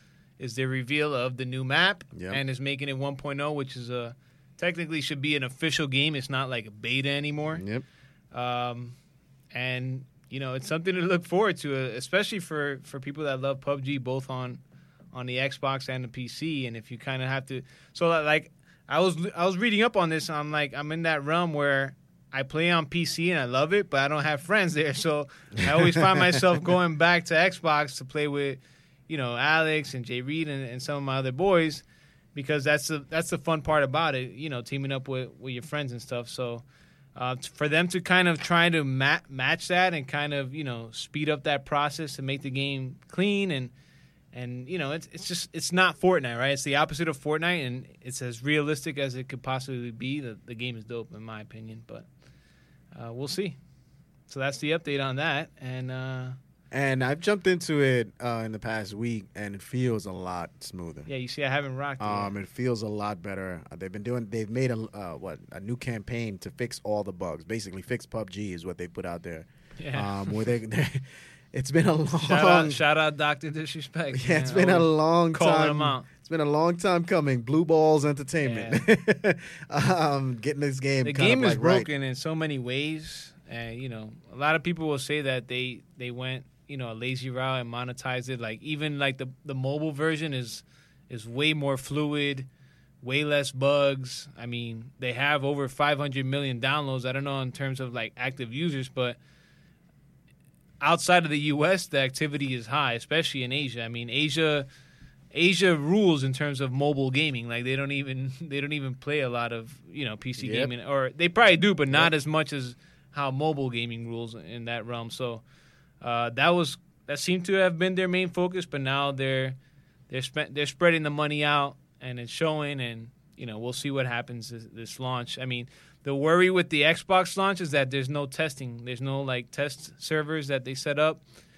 is their reveal of the new map Yep. and is making it 1.0, which is a technically should be an official game. It's not like a beta anymore. Yep. Um, and you know, it's something to look forward to, uh, especially for for people that love PUBG both on on the Xbox and the PC. And if you kind of have to, so li- like I was I was reading up on this, and I'm like I'm in that realm where. I play on PC and I love it, but I don't have friends there, so I always find myself going back to Xbox to play with, you know, Alex and Jay Reed and, and some of my other boys, because that's the that's the fun part about it, you know, teaming up with with your friends and stuff. So uh, t- for them to kind of try to ma- match that and kind of you know speed up that process to make the game clean and and you know it's it's just it's not Fortnite right it's the opposite of Fortnite and it's as realistic as it could possibly be the, the game is dope in my opinion but uh, we'll see so that's the update on that and uh, And I've jumped into it uh, in the past week, and it feels a lot smoother. yeah you see I haven't rocked it yet. Um, it feels a lot better. Uh, They've been doing. They've made a uh, what a new campaign to fix all the bugs. Basically, fix PUBG is what they put out there. Yeah. Um, where they, it's been a long. shout out shout out Doctor Disrespect yeah, it's man. been a Always long calling time. them out. It's been a long time coming. Blue Balls Entertainment. um, getting this game. the kind game of is like right. broken in so many ways and you know a lot of people will say that they they went you know a lazy route and monetized it like even like the the mobile version is is way more fluid way less bugs i mean they have over 500 million downloads i don't know in terms of like active users but outside of the us the activity is high especially in asia i mean asia Asia rules in terms of mobile gaming. Like they don't even they don't even play a lot of you know PC Yep. gaming, or they probably do, but not as much as how mobile gaming rules in that realm. So uh, that was that seemed to have been their main focus, but now they're they're spent they're spreading the money out and it's showing, and you know we'll see what happens this, this launch. I mean, the worry with the Xbox launch is that there's no testing, there's no like test servers that they set up.